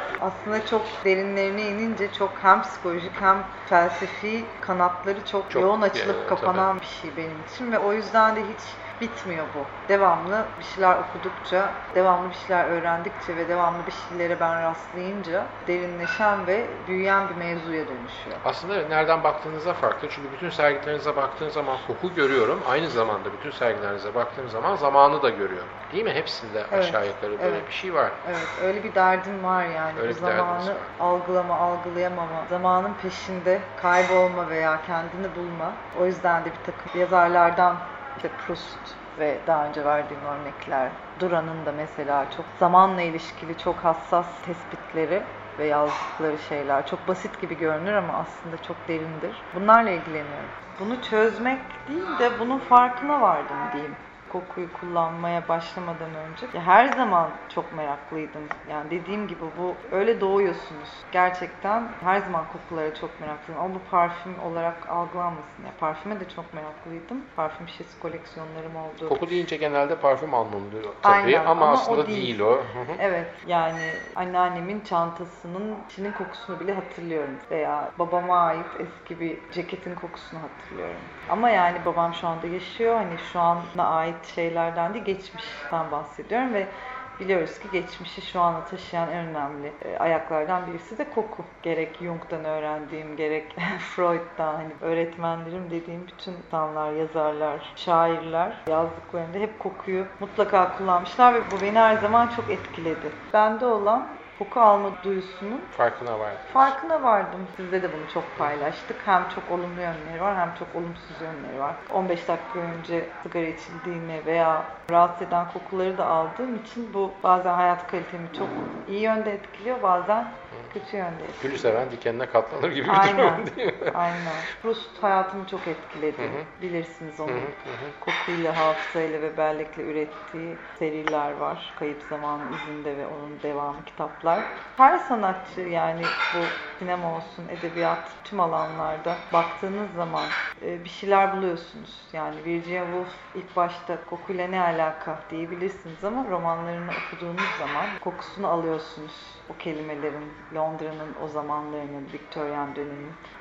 Aslında çok derinlerine inince çok hem psikolojik hem felsefi kanatları çok, Çok, yoğun açılıp e, kapanan bir şey benim için ve o yüzden de hiç bitmiyor bu. Devamlı bir şeyler okudukça, devamlı bir şeyler öğrendikçe ve devamlı bir şeylere ben rastlayınca derinleşen ve büyüyen bir mevzuya dönüşüyor. Aslında nereden baktığınıza farklı. Çünkü bütün sergilerinize baktığın zaman koku görüyorum. Aynı zamanda bütün sergilerinize baktığım zaman zamanı da görüyorum. Değil mi? Hepsinde Evet, aşağı yukarı böyle evet. bir şey var. Evet, öyle bir derdin var yani. Öyle bir zamanı var. algılama, algılayamama, zamanın peşinde kaybolma veya kendini bulma. O yüzden de bir takım yazarlardan işte Proust ve daha önce verdiğim örnekler, Duran'ın da mesela çok zamanla ilişkili çok hassas tespitleri ve yazdıkları şeyler çok basit gibi görünür ama aslında çok derindir. Bunlarla ilgileniyorum. Bunu çözmek değil de bunun farkına vardım diyeyim kokuyu kullanmaya başlamadan önce ya her zaman çok meraklıydım. Yani dediğim gibi bu öyle doğuyorsunuz. Gerçekten her zaman kokulara çok meraklıydım. Ama bu parfüm olarak algılanmasın. Ya parfüme de çok meraklıydım. Parfüm şişesi koleksiyonlarım oldu. Koku deyince genelde parfüm anlamında tabii Aynen, ama, ama aslında o değil. değil o. Evet yani anneannemin çantasının içinin kokusunu bile hatırlıyorum. Veya babama ait eski bir ceketin kokusunu hatırlıyorum. Ama yani babam şu anda yaşıyor. Hani şu ana ait şeylerden de geçmişten bahsediyorum ve biliyoruz ki geçmişi şu ana taşıyan en önemli e, ayaklardan birisi de koku. Gerek Jung'dan öğrendiğim, gerek Freud'dan hani öğretmenlerim dediğim bütün insanlar, yazarlar, şairler yazdıklarında hep kokuyu mutlaka kullanmışlar ve bu beni her zaman çok etkiledi. Bende olan koku alma duyusunun Farkına var. farkına vardım. Sizde de bunu çok paylaştık. Hem çok olumlu yönleri var hem çok olumsuz yönleri var. 15 dakika önce sigara içildiğini veya rahatsız eden kokuları da aldığım için bu bazen hayat kalitemi çok iyi yönde etkiliyor bazen kötü yönde etkiliyor. Gülü seven dikenine katlanır gibi bir Aynen. durum değil mi? Aynen. Proust hayatımı çok etkiledi. Hı hı. Bilirsiniz onu. Hı hı, hı hı. Kokuyla, hafızayla ve bellekle ürettiği seriler var. Kayıp Zaman izinde ve onun devamı kitaplar. Her sanatçı yani bu sinema olsun, edebiyat, tüm alanlarda baktığınız zaman e, bir şeyler buluyorsunuz. Yani Virginia Woolf ilk başta kokuyla ne alaka diyebilirsiniz ama romanlarını okuduğunuz zaman kokusunu alıyorsunuz. O kelimelerin, Londra'nın o zamanlarının, Victorian dönemin.